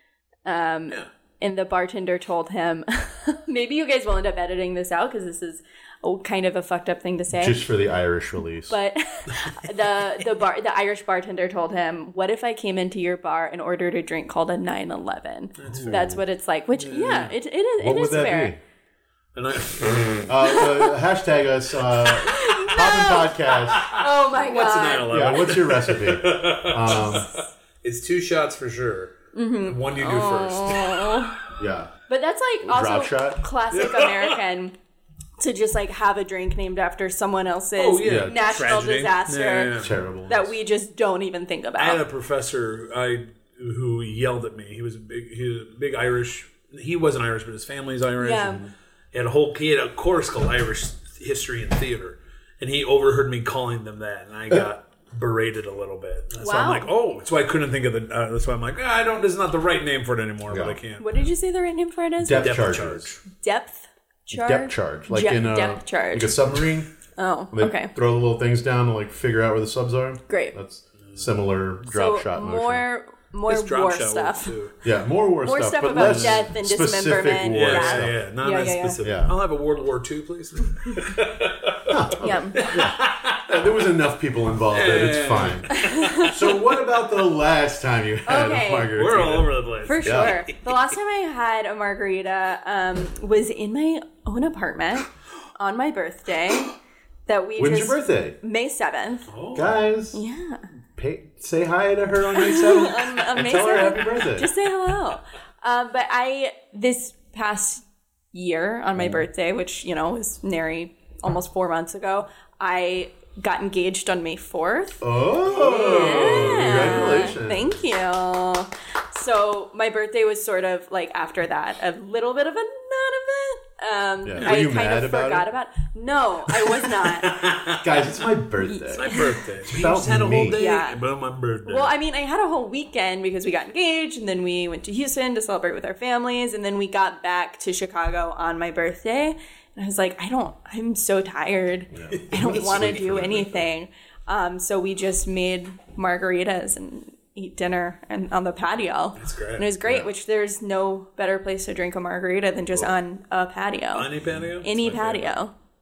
Um, And the bartender told him, maybe you guys will end up editing this out because this is a, kind of a fucked up thing to say. Just for the Irish release. but the the bar the Irish bartender told him, "What if I came into your bar and ordered a drink called a 911? That's, what it's like." Which yeah, it, it is what it would is that fair. be? And I, Uh, uh, hashtag us. Uh, Poppin' podcast. Oh my what's god! nine eleven? Yeah, what's your recipe? Um, It's two shots for sure. Mm-hmm. One you do Oh. first. yeah, But that's like Drop also shot? classic American to just like have a drink named after someone else's Oh yeah, national Tragedy. disaster Yeah, yeah, yeah. terrible. that we just don't even think I had a about. professor I who yelled at me. He was a big, he was a big Irish. He wasn't Irish, but his family's Irish. Yeah. And he had a whole he had a course called Irish history and theater, and he overheard me calling them that, and I got berated a little bit. So I'm Wow. like, oh, that's why I couldn't think of the. Uh, that's why I'm like, ah, I don't. This is not the right name for it anymore, but Yeah. I can't. What did you say the right name for it is? depth, Depth charges. charge. Depth charge. Depth charge, like Je- in a depth charge. like a submarine. oh, They okay. Throw the little things down to like figure out where the subs are. Great. That's similar drop so shot motion. more more This drop war shot stuff. works, too. yeah, more war More stuff, stuff but about less death and specific dismemberment, war Yeah, Yeah. yeah, stuff. yeah. Not Yeah, as yeah, yeah. specific. Yeah. I'll have a World War II, please. Yeah. Uh, There was enough people involved that it's fine. so what about the last time you had Okay. a margarita? We're all over the place. For Yeah. sure. The last time I had a margarita um, was in my own apartment on my birthday. That we When's just your birthday, Oh. May seventh. guys? Yeah. Pay, say hi to her on May seventh. Amazing. Tell her happy birthday. Just say hello. Um, but I this past year on Mm. my birthday, which you know was nary almost four months ago, I got engaged on May fourth. oh, congratulations! Thank you. So my birthday was sort of like after that, a little bit of a none of it. Um, Yeah. I Were you kind mad of about forgot it? about. No, I was not. Guys, it's my birthday. My birthday. We about just had a me. whole day Yeah. about my birthday. well, I mean, I had a whole weekend because we got engaged, and then we went to Houston to celebrate with our families, and then we got back to Chicago on my birthday. And I was like, I don't. I'm so tired. I don't want to do anything. Um, so we just made margaritas and eat dinner and on the patio. That's great. And it was great, which there's no better place to drink a margarita than just on a patio. Any patio? Any It's my favorite. patio.